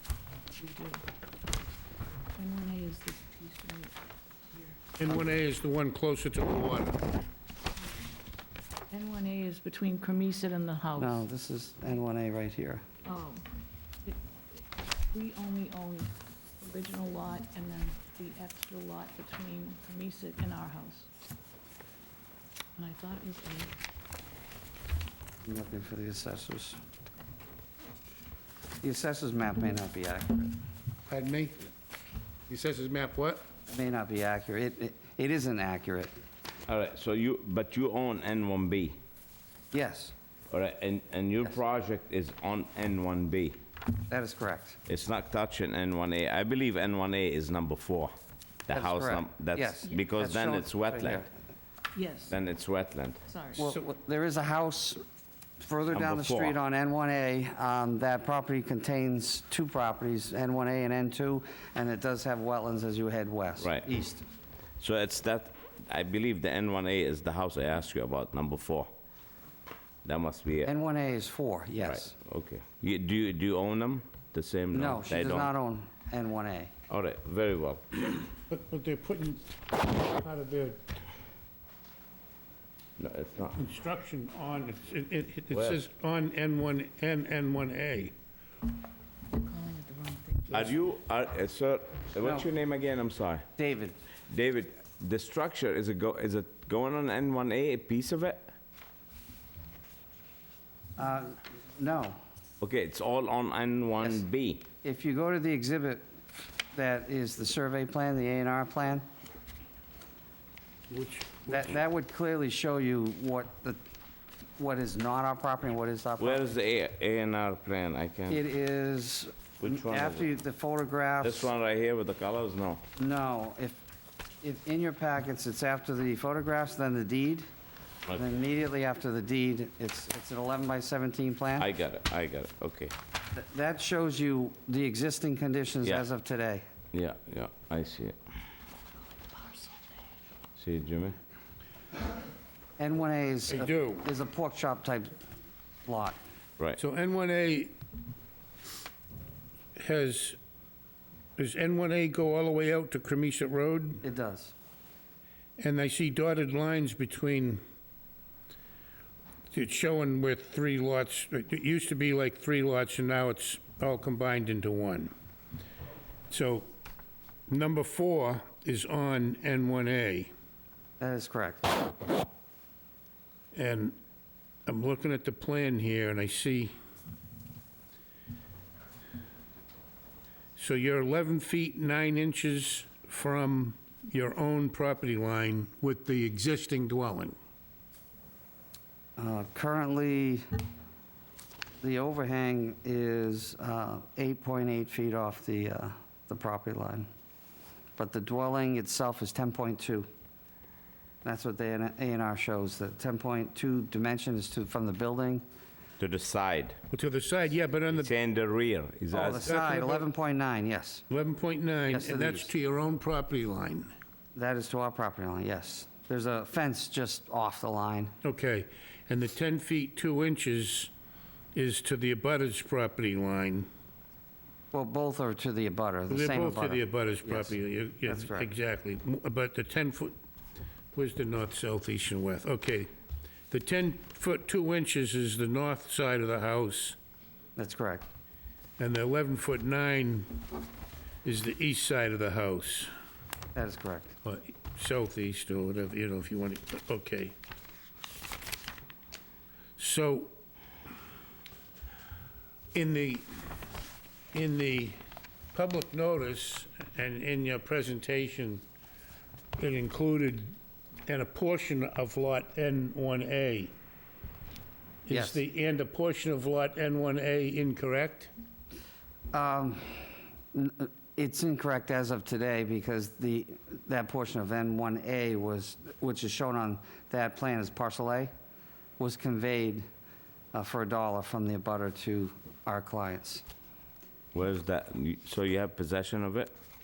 And one A is this piece right here. N1A is the one closer to the water. And one A is between Cremisa and the house. No, this is N1A right here. Oh. It- We only own the original lot and then the extra lot between Cremisa and our house. And I thought it was A. I'm looking for the assessors. The assessors map may not be accurate. Pardon me? He says his map what? It May not be accurate. It- It, it isn't accurate. All right, so you, but you own N1B, Yes, all right, and, and your project is on N1B. that is correct. It's not touching N1A. I believe N1A is number four. The That's house, correct. num- that's, Yes. because That's then shown it's right wetland, here. Yes, then it's wetland. sorry. Well, w- there is a house further down Number the street four. on N1A. um, That property contains two properties, N1A and N2, and it does have wetlands as you head west. Right. East. So it's that, I believe the N1A is the house I asked you about, number four. That must be it. N1A is four, Right, yes. okay. You, do you, do you own them? The same? No, she they does don't? not own N1A. All right, very well. But, but they're putting part of their No, it's not. construction on, it's- it, it it Where? says on N1, N, N1A. I'm calling it the wrong thing. Are you, are, uh, sir, what's No. your name again? I'm sorry. David, David, the structure, is it go, is it going on N1A, a piece of it? no. Okay, it's all on N1B. If you go to the exhibit that is the survey plan, the A and R plan, Which, that, that would clearly show you what the, what is not our property and what is our Where property. is the A, A and R plan? I It can't, is, Which one is after you- the photographs. this one right here with the colors, no. No, if, if in your packets, it's after the photographs, then the deed, and then immediately after the deed, it's, it's an 11 by 17 plan. I got it, I got it, okay. Th- That shows you the existing conditions Yeah. as of today. Yeah, yeah, I see it. See it, Jimmy? N1A is. They a- do. Is a pork chop type lot. Right, so N1A has, does N1A go all the way out to Cremisa Road? It does. And I see dotted lines between, it's showing where three lots, it used to be like three lots, and now it's all combined into one. So number four is on N1A, That is correct. Uh, and I'm looking at the plan here, and I see, so you're 11 feet 9 inches from your own property line with the existing dwelling. Uh, Currently, the overhang is uh, 8.8 feet off the, uh, the property line, but the dwelling itself is 10.2. That's what the A and R shows, that 10.2 dimension is to, from the building. to the side. To the side, yeah, but on the It's in the rear. He's Oh, the asked, side, about- 11.9, yes. 11.9, Yes, and it that's is. to your own property line. That is to our property line, yes. There's a fence just off the line. Okay, and the 10 feet 2 inches is to the abutter's property line. Well, both are to the abutter, the They're same both to the abutter. abutter's Yes, property. you- yeah, that's correct. Exactly, M- but the 10 foot, where's the north, south, east, and west? Okay, the 10 foot 2 inches is the north side of the house, That's correct. and the 11 foot 9 is the east side of the house, That is correct. or southeast, or whatever, you know, if you want to, okay. So, in the, in the public notice and in your presentation, it included, and a portion of lot N1A. Yes. Is the, and a portion of lot N1A incorrect? Um, uh, It's incorrect as of today because the, that portion of N1A was, which is shown on that plan as parcel A, was conveyed uh, for a dollar from the abutter to our clients. where's that? You- So you have possession of it?